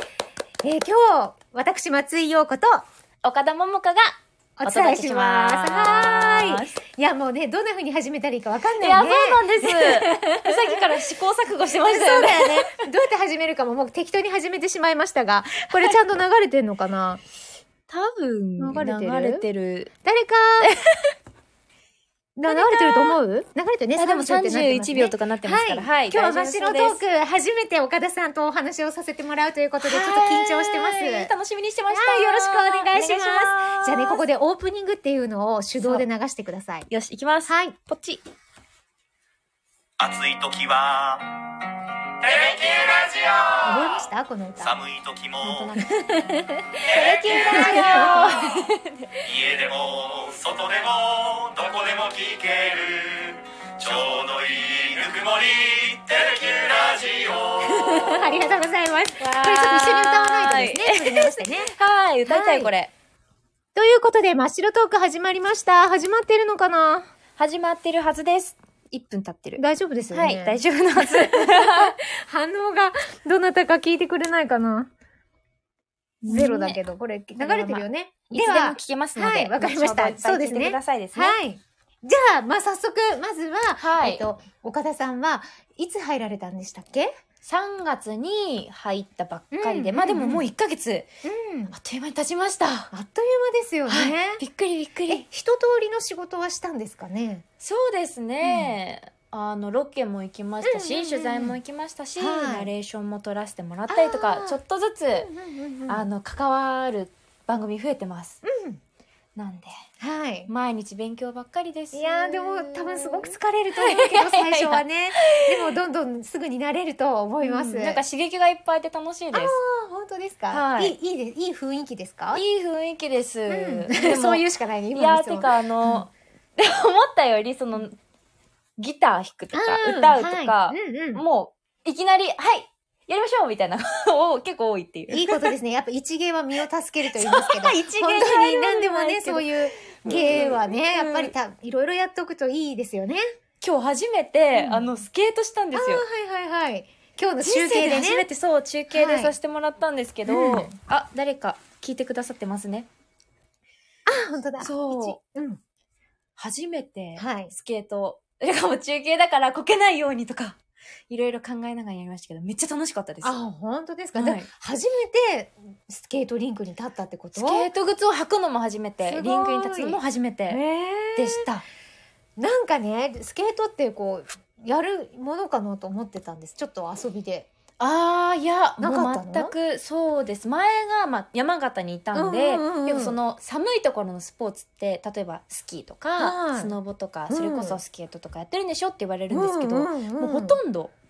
えー今日、私、松井陽子と岡田桃香がおお伝え伝えしま。しますすはーい。いや、もうね、どんな風に始めたらいいかわかんないいや、そね。うなん です。さっきから試行錯誤してましたそう よだね。よね。どうやって始めるかももう適当に始めてしまいましたが、これちゃんと流れてんのかな多分流れてる流れてる。 誰か、 な流れてると思う流れてるね。あでも30ってなってます31ね秒とかなってますから。はい、今日は真っ白トーク。ク、初めて岡田さんとお話をさせてもらうということで、ちょっと緊張してます。はい楽しみにしてましはた。いよろしくお願いしますお願いしますじゃあね、ここでオープニングっていうのを手動で流してください。よし、行きます。はい。ポチ。暑い時は「テレキューラジ覚えまオしたこの」歌。寒い時もなんとなく「テレキューラ ジオ」家でも外でもどこでも聞けるちょうどいいぬくもり「テレキューラジ オ」ありがとうございます。これちょわーいっと一緒に歌わないとですね。振り直してね。 はい、歌いたはいい、これ。ということで、真っ白トーク始まりました。始まってるのかな始まってるはずです。1分経ってる。大丈夫ですよね。はい、大丈夫なはず。反応がどなたか聞いてくれないかなゼロだけど、これ流れてるよね。いつでも聞けますので。はいわかりました後ほどいっぱい聞いてくださいですね。はい。じゃあ、まあ、早速、まずは、はいえっと、岡田さんはいつ入られたんでしたっけ3月に入ったばっかりで、うんまあうんうでんももう1ヶ月、うん。あっという間に経ちました。あっという間ですよね。はい、びっくりびっくえり。、一通りの仕事はしたんですかねそうですね。あのロケも行きましたし、うんうんうん取材も行きましたし、はいナレーションも撮らせてもらったりとあかーちょっとずつ、ああのの関わる番組増えてます、なんではい。毎日勉強ばっかりですいやーでも多分すごく疲れると思うけど最初はねでもどんどんすぐになれると思います、うんなんか刺激がいっぱいで楽しいであ本当ですか、、はいいいいいでいい雰囲気ですかすいい雰囲気です、うんで もそういうしかないねい今のや質問てかあの、思ったよりそのギター弾くとかん歌うとか、はいうんうんもういきなり「はいやりましょう!」みたいな のを結構多いっていう。いいことですね。やっぱ一芸は身を助けると言いますけど、一芸本に当入にる何でもないね、けどそういう芸はね、うんやっぱりたいろいろやっておくといいですよね。今日初めて、うんあのスケートしたんですよ。あーはいはいはい。今日の人集生計でで初ねめ。てそう中継はでいさせてもらったんですけど、うんあ誰か聞いてくださってますね。あ本当だ。そ一。うん。初めてはい。スケート、しかも中継だからこけないようにとかいろいろ考えながらやりましたけどめっちゃ楽しかったです。あ本当ですか。はいだから初めてスケートリンクに立ったってこと？スケート靴を履くのも初めすごていリンクに立つのも初めて。へーでした。なんかね、スケートってこうやるものかなと思ってたんです。ちょっと遊びで。ああいやなかったのもう全くそうです前が、まあ、山形にいたんうで、んうんうんうん結構その寒いところのスポーツって例えばスキーとか、はいスノボとかうんそれこそスケートとかやってるんでしょって言われるんですけど、うんうんうんもうほとんど